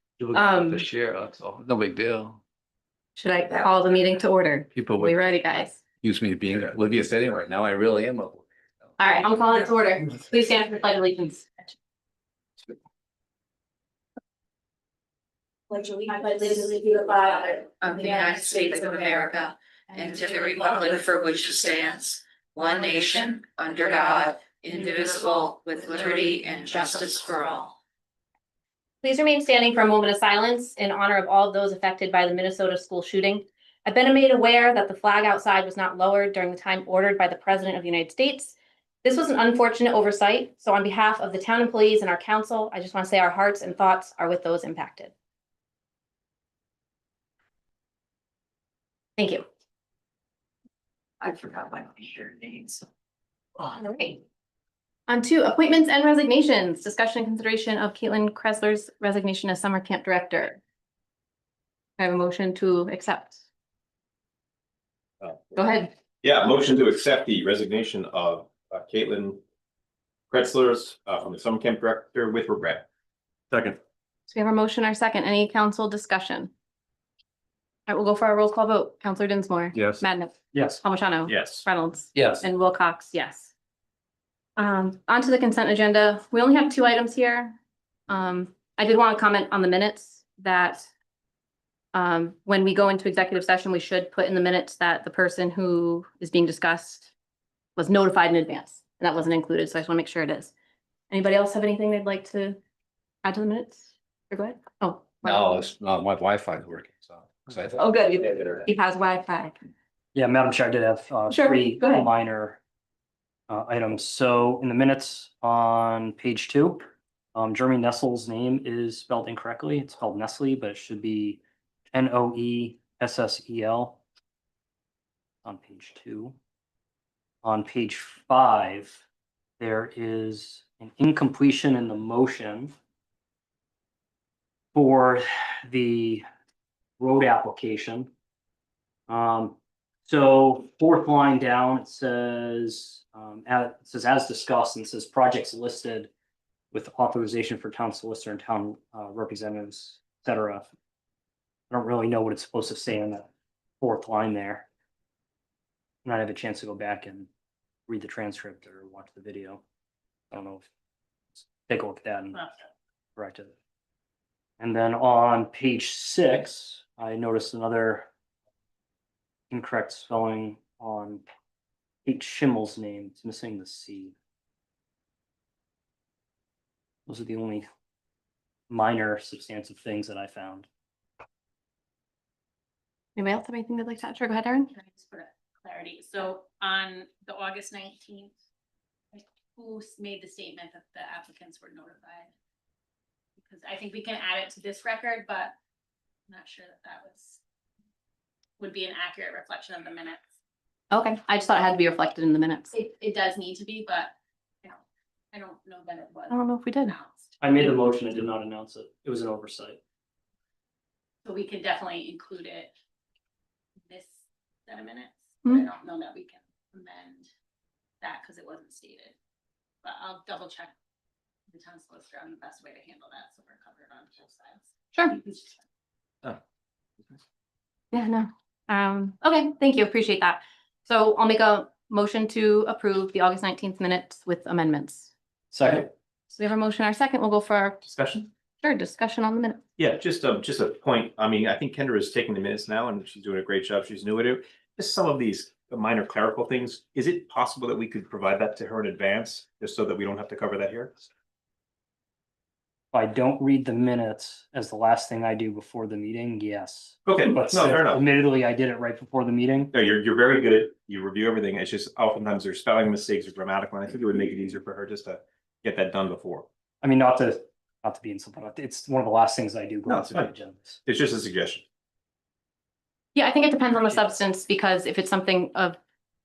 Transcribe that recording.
You look at The Um, share, that's all, no big deal. Should I call the meeting to order? People We would ready, guys? use me being oblivious anyway, now I really am. oblivious. All right, I'm calling it to order. Please stand for the pledge of allegiance. I pledge allegiance to the flag of the United States of America and to the republic for which it stands, one nation, under God, indivisible, with liberty and justice for all. Please remain standing for a moment of silence in honor of all of those affected by the Minnesota school shooting. I've been made aware that the flag outside was not lowered during the time ordered by the President of the United States. This was an unfortunate oversight, so on behalf of the town employees and our council, I just want to say our hearts and thoughts are with those impacted. Thank you. I forgot my your names. All right. On to appointments and resignations, discussion and consideration of Caitlin Kressler's resignation as summer camp director. I have a motion to accept. Oh. Go ahead. Yeah, motion to accept the resignation of uh, Caitlin Kretzler's uh, from the summer camp director with regret. Second. So we have our motion, our second, any council discussion? All right, we'll go for our roll call vote. Counselor Dinsmore. Yes. Madden. Yes. Palmigano. Yes. Reynolds. Yes. And Wilcox, yes. Um, onto the consent agenda. We only have two items here. Um, I did want to comment on the minutes that um, when we go into executive session, we should put in the minutes that the person who is being discussed was notified in advance. And that wasn't included, so I just want to make sure it is. Anybody else have anything they'd like to add to the minutes? Or go ahead? Oh. No, it's, no, my Wi-Fi is working, so. excited. Oh, good. You- He has Wi-Fi. Yeah, Madam Chair, I did have uh, Sure, three go ahead. minor uh, items. So in the minutes on page two, um, Jeremy Nestle's name is spelled incorrectly. It's spelled Nestle, but it should be N O E S S E L on page two. On page five, there is an incompletion in the motion for the road application. Um, so fourth line down, it says, um, as, it says as discussed, and it says projects listed with authorization for town solicitor and town uh, representatives, et cetera. I don't really know what it's supposed to say in that fourth line there. And I have a chance to go back and read the transcript or watch the video. I don't know. if Take a look at that and correct it. And then on page six, I noticed another incorrect spelling on Kate Schimmel's name. It's missing the C. Those are the only minor substantive things that I found. Anybody else have anything they'd like to add? Sure, go ahead, Erin. Can I just for clarity, so on the August nineteenth, who s- made the statement that the applicants were notified? Because I think we can add it to this record, but I'm not sure that that was, would be an accurate reflection of the minutes. Okay, I just thought it had to be reflected in the minutes. It, it does need to be, but, you know, I don't know that it I was don't know if we did. announced. I made the motion. I did not announce it. It was an oversight. So we can definitely include it in this set of minutes. but I don't know that we can amend that because it wasn't stated. But I'll double check the town solicitor on the best way to handle that, so we're covered on both sides. Sure. Yeah, no. Um, okay, thank you. Appreciate that. So I'll make a motion to approve the August nineteenth minutes with amendments. Second. So we have a motion, our second, we'll go for our, Discussion? sure, discussion on the minute. Yeah, just a, just a point. I mean, I think Kendra is taking the minutes now and she's doing a great job. She's new at it. Just some of these minor clerical things. Is it possible that we could provide that to her in advance, just so that we don't have to cover that here? If I don't read the minutes as the last thing I do before the meeting, yes. Okay, no, But fair enough. admittedly, I did it right before the meeting. No, you're, you're very good. You review everything. It's just oftentimes there's spelling mistakes or grammatical, and I think it would make it easier for her just to get that done before. I mean, not to, not to be insulting, but it's one of the last things I do. No, it's before the fine. agendas. It's just a suggestion. Yeah, I think it depends on the Yes. substance, because if it's something of